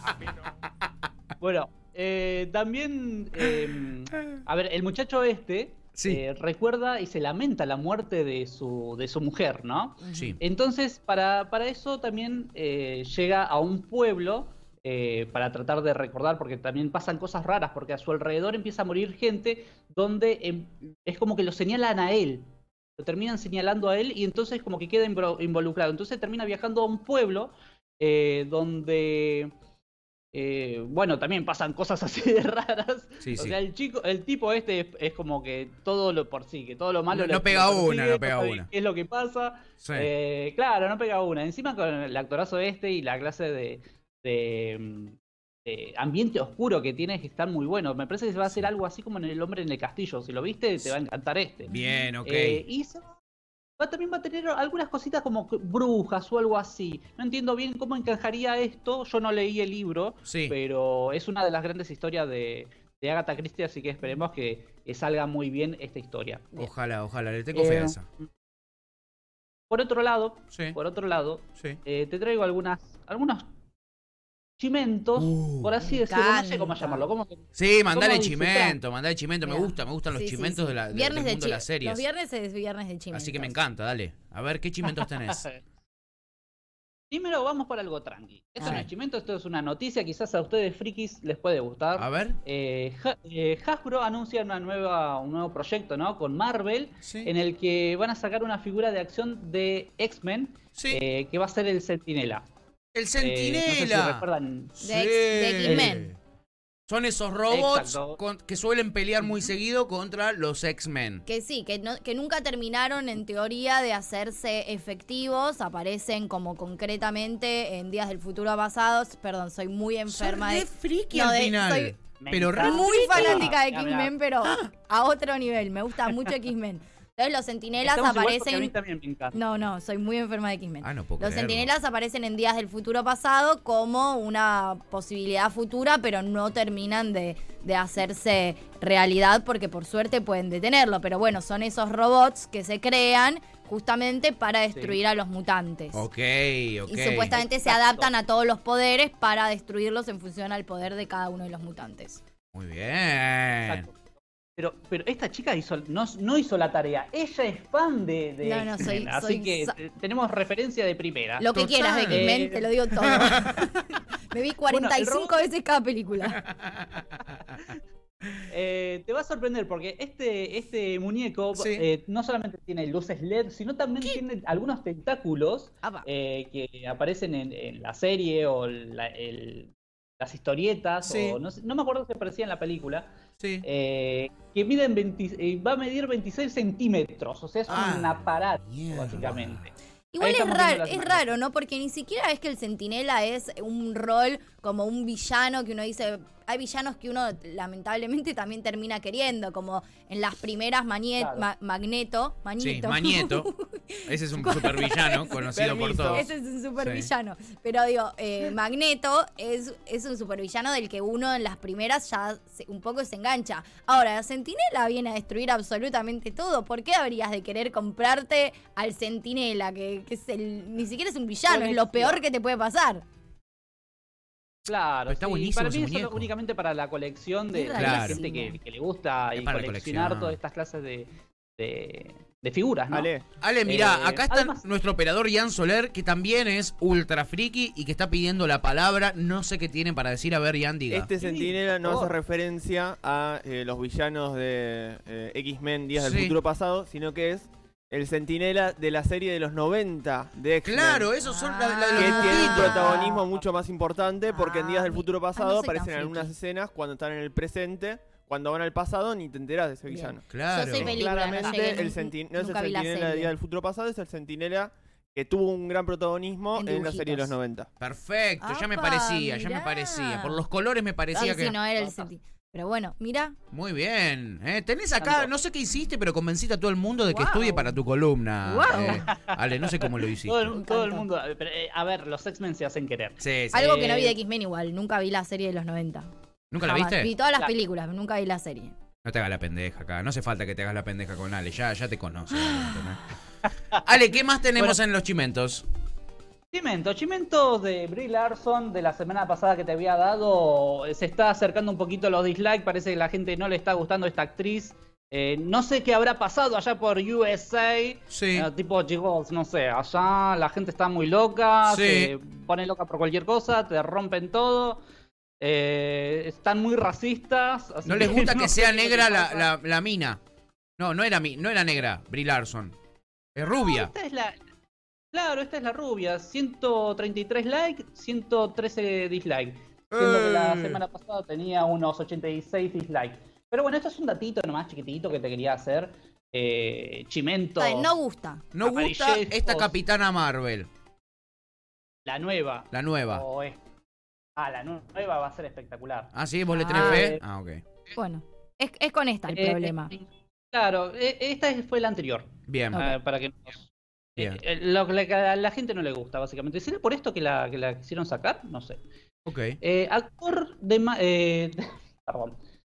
Bueno, eh, también, eh, a ver, el muchacho este Sí. eh, recuerda y se lamenta la muerte de su, de su mujer, ¿no? Sí. Entonces, para, para eso también eh, llega a un pueblo eh, para tratar de recordar, porque también pasan cosas raras, porque a su alrededor empieza a morir gente donde em, es como que lo señalan a él, lo terminan señalando a él y entonces como que queda imbro- involucrado. Entonces termina viajando a un pueblo eh, donde... eh, bueno, también pasan cosas así de raras. Sí, o sí. sea, el chico, el tipo este es, es como que todo lo por sí, que todo lo malo No- lo- no pega lo una, persigue, no pega sabe una. ¿Qué es lo que pasa? Sí. Eh, claro, no pega una. Encima con el actorazo este y la clase de, de, mm, de ambiente oscuro que tiene, que están muy buenos. Me parece que se va a hacer algo así como en El Hombre en el Castillo. Si lo viste, te va a encantar este. Bien, ok. Eh, y se va, va- también va a tener algunas cositas como que- brujas o algo así. No entiendo bien cómo encajaría esto. Yo no leí el libro, Sí. pero es una de las grandes historias de, de Agatha Christie, así que esperemos que, que salga muy bien esta historia. Ojalá, ojalá. Le tengo Eh, fe a esa. Por otro lado, Sí. por otro lado, Sí. eh, te traigo algunas, algunos chimentos, Uh. por así Me decirlo, no sé cómo encanta. llamarlo. ¿cómo se- Sí, mandale ¿Cómo disfrutar? chimento, mandale chimento. Me Bien. gusta, me gustan los Sí, sí, chimentos sí. de la, de- Viernes del mundo de, chi- las series. Los viernes es viernes de chimentos. Así que me encanta, dale. A ver, ¿qué chimentos tenés? Primero vamos por algo tranqui. Esto Ah. no es chimento, esto es una noticia, quizás a ustedes frikis les puede gustar. A ver. Eh, Ha- eh, Hasbro anuncia una nueva, un nuevo proyecto, ¿no? Con Marvel, Sí. en el que van a sacar una figura de acción de X-Men, Sí, eh, que va a ser el Sentinela. el Eh, no sé si Sentinela. recuerdan. De X- de X-Men. Son esos robots Exacto. con- que suelen pelear muy seguido contra los X-Men. Que sí, que, no- que nunca terminaron en teoría de hacerse efectivos, aparecen como concretamente en días del futuro pasados. Perdón, soy muy enferma Son re de... friki No, al de- final. soy Me pero re encanta. muy Ah, fanática de ni hablar. X-Men, pero a otro nivel. Me gusta mucho X-Men. Entonces los sentinelas Estamos igual porque a mí aparecen... también me encanta. No, no, soy muy enferma de X-Men. Ah, no puedo Los creerlo. sentinelas aparecen en días del futuro pasado como una posibilidad futura, pero no terminan de, de hacerse realidad porque por suerte pueden detenerlo. Pero bueno, son esos robots que se crean justamente para destruir a los mutantes. Ok, ok. Y supuestamente se Exacto. adaptan a todos los poderes para destruirlos en función al poder de cada uno de los mutantes. Muy bien. Exacto. Pero, pero esta chica hizo, no, no hizo la tarea. Ella es fan de. de No, no, soy- X-Men, Así soy que sa- eh, tenemos referencia de primera. Lo que Total. quieras de X-Men, Eh. te lo digo todo. Me vi Bueno, el 45 robot- veces cada película. Eh, te va a sorprender porque este, este muñeco Sí. eh, no solamente tiene luces LED, sino también tiene algunos tentáculos Apa. eh, que aparecen en, en la serie o la- el- las historietas. Sí. O no, sé- no me acuerdo si aparecía en la película. Sí. eh, que miden 20 eh, va a medir 26 centímetros. O sea, es Ah, un aparato, mierda. básicamente. Igual Ahí es estamos viendo raro, las es imágenes. raro, ¿no? Porque ni siquiera es que el centinela es un rol como un villano que uno dice. Hay villanos que uno lamentablemente también termina queriendo, como en las primeras Manie- Claro. Ma- Magneto. Sí, Magneto. Magneto. Ese es un supervillano conocido por Permiso. todos. Ese es un supervillano. Pero digo, eh, Magneto es, es un supervillano del que uno en las primeras ya se- un poco se engancha. Ahora, la Sentinela viene a destruir absolutamente todo. ¿Por qué habrías de querer comprarte al Sentinela? Que, que es el, ni siquiera es un villano, es lo peor que te puede pasar. Claro, Pero está sí, buenísimo Para ese mí eso muñeco. no- únicamente para la colección de, Es de la rarísimo. gente que, que le gusta Es y para la coleccionar colección. todas estas clases de, de, de figuras, ¿no? Ale, Ale, mirá, Eh, acá está además- nuestro operador Jan Soler, que también es ultra friki y que está pidiendo la palabra. No sé qué tienen para decir. A ver, Jan, diga. este Sí, sentinela por no hace favor. referencia a eh, los villanos de eh, X-Men Días Sí. del Futuro Pasado, sino que es el sentinela de la serie de los 90 de X-Men. Claro, esos son la, la de los que Ah. tiene un puntitos. protagonismo mucho más importante porque en Días Ah, del Futuro mi- ah, no Pasado soy tan aparecen algunas friki. escenas cuando están en el presente, cuando van al pasado ni te enteras de ese Bien. villano. Claro. Yo soy película, no Claramente llegué, el nu- sentin- no es el nunca vi la sentinela de serie. Día del Futuro Pasado, es el sentinela que tuvo un gran protagonismo En en, la serie de dibujitos. los 90. Perfecto, ya me Apa, parecía, ya me mirá. parecía. Por los colores me Sí, parecía que. sí, no era el Sentinela. Pero bueno, mira, Muy bien. eh. Tenés acá, Tanto. no sé qué hiciste, pero convenciste a todo el mundo de que Guau. estudie para tu columna. Guau. eh. Ale, no sé cómo lo Todo hiciste. el, todo el encantó. mundo. pero, eh, a ver, los X-Men se hacen querer. Sí, sí. algo que no vi de X-Men igual, nunca vi la serie de los 90. ¿Nunca la Jamás. Vi viste? todas las La- películas, pero nunca vi la serie. No te hagas la pendeja acá. No hace falta que te hagas la pendeja con Ale. Ya, ya te conoce. Ale, ¿qué más tenemos en los chimentos? Chimento, Chimento de Brie Larson de la semana pasada que te había dado, eh, se está acercando un poquito a los dislikes, parece que la gente no le está gustando esta actriz. Eh, no sé qué habrá pasado allá por USA. Sí. Eh, tipo, chicos, no sé, allá la gente está muy loca, Sí. se pone loca por cualquier cosa, te rompen todo. Eh, están muy racistas. así No les gusta no que sé sea qué les negra la, pasa. la- la mina. No, no era, mi- no era negra, Brie Larson. Es rubia. Esta es la. Claro, esta es la rubia. 133 likes, 113 dislikes. Siendo que la Eh. semana pasada tenía unos 86 dislikes. Pero bueno, esto es un datito nomás chiquitito que te quería hacer. Eh, Chimento, Ay, No gusta. No gusta Amarillejos. esta capitana Marvel, la nueva. la nueva. O es- Ah, la nu- nueva va a ser espectacular. Ah, sí, vos le tenés Ah. fe. Ah, ok. Bueno, es, es con esta el Eh, problema. eh, claro, eh, esta es- fue la anterior. Bien. Ah, para que nos- Bien. Eh, eh, lo que la, la gente no le gusta, básicamente. ¿Será por esto que la, que la quisieron sacar? No sé. Ok. Eh, actor de. ma- eh, perdón.